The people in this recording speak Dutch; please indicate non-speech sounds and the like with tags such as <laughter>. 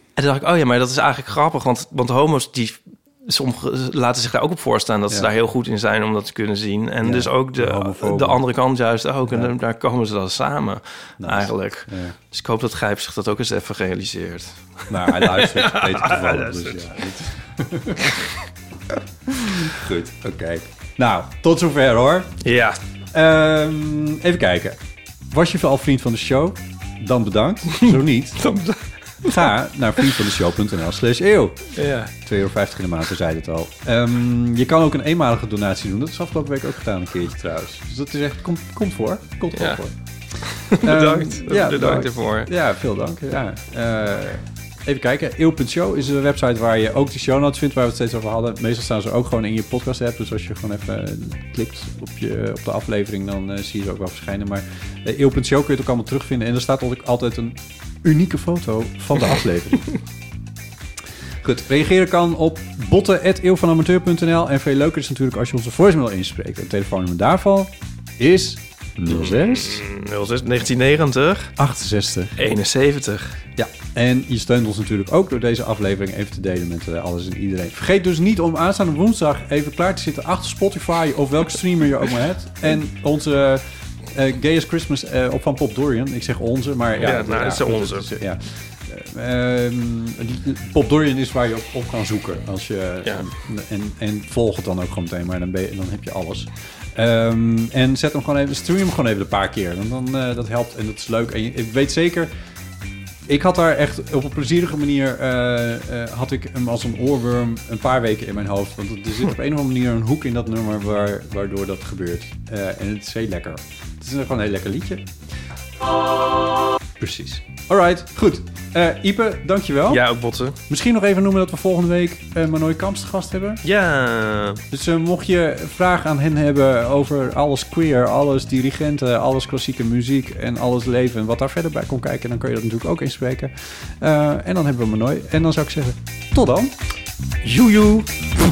toen dacht ik, oh ja, maar dat is eigenlijk grappig, want, want homo's die sommigen laten zich daar ook op voorstaan dat ze Ja. daar heel goed in zijn om dat te kunnen zien. En Ja, dus ook de de, homofoben. de andere kant juist ook. En dan- daar komen ze dan samen eigenlijk. Ja. Dus ik hoop dat Gijp zich dat ook eens even realiseert. Nou, hij <laughs> luistert beter toevallig. Hij Dus luistert. ja, dit- <laughs> Goed, oké. Nou, tot zover hoor. Ja, Ehm, even kijken. Was je al vriend van de show? Dan bedankt. Zo <laughs> niet. Ga naar vriendvandeshow.nl slash eeuw. ja. 2,50 euro in de maand, we zeiden het al. Ehm, je kan ook een eenmalige donatie doen. Dat is afgelopen week ook gedaan een keertje trouwens. Dus dat is echt, komt, komt voor. Komt wel Ja. voor. <laughs> bedankt. Ehm, bedankt, ervoor. Ja, veel dank. Ja. Eh, even kijken. Eeuw.show is een website waar je ook die show notes vindt, waar we het steeds over hadden. Meestal staan ze ook gewoon in je podcast app. Dus als je gewoon even klikt op, je, op de aflevering, dan eh, zie je ze ook wel verschijnen. Maar eh, eeuw.show kun je het ook allemaal terugvinden. En er staat ook altijd een unieke foto van de aflevering. Goed, reageren kan op botten.eeuwvanamateur.nl. En veel leuker is natuurlijk als je onze voicemail inspreekt. Het telefoonnummer daarvan is 06 06 1990, 68 71. ja, en je steunt ons natuurlijk ook door deze aflevering even te delen met eh, alles en iedereen. Vergeet dus niet om aanstaande woensdag even klaar te zitten achter Spotify of welke streamer je ook maar <laughs> hebt. En onze eh, eh, Gay as Christmas eh, op van Pop Dorian. Ik zeg onze, maar ja. Ja, nou, het is dat onze. is, eh, ja. Eh, ehm, die- Pop Dorian is waar je op, op kan zoeken. Als je, eh, Ja. en, en volg het dan ook gewoon meteen, maar dan, ben je, dan heb je alles. Ehm, en zet hem gewoon even, stream hem gewoon even een paar keer. Want dan, eh, dat helpt en dat is leuk. En je, ik weet zeker, ik had daar echt op een plezierige manier eh, eh, had ik hem als een oorworm een paar weken in mijn hoofd. Want er zit op een of andere manier een hoek in dat nummer waar, waardoor dat gebeurt. Eh, en het is heel lekker. Het is gewoon een heel lekker liedje. Precies. Alright, goed. Eh Ipe, dankjewel. Ja, ook botten. Misschien nog even noemen dat we volgende week eh Manoy Kamps te gast hebben. Ja, Dus eh, mocht je vragen aan hen hebben over alles queer, alles dirigenten, alles klassieke muziek en alles leven en wat daar verder bij komt kijken, dan kun je dat natuurlijk ook inspreken. Eh, en dan hebben we me nooit. En dan zou ik zeggen, tot dan. Joejoe.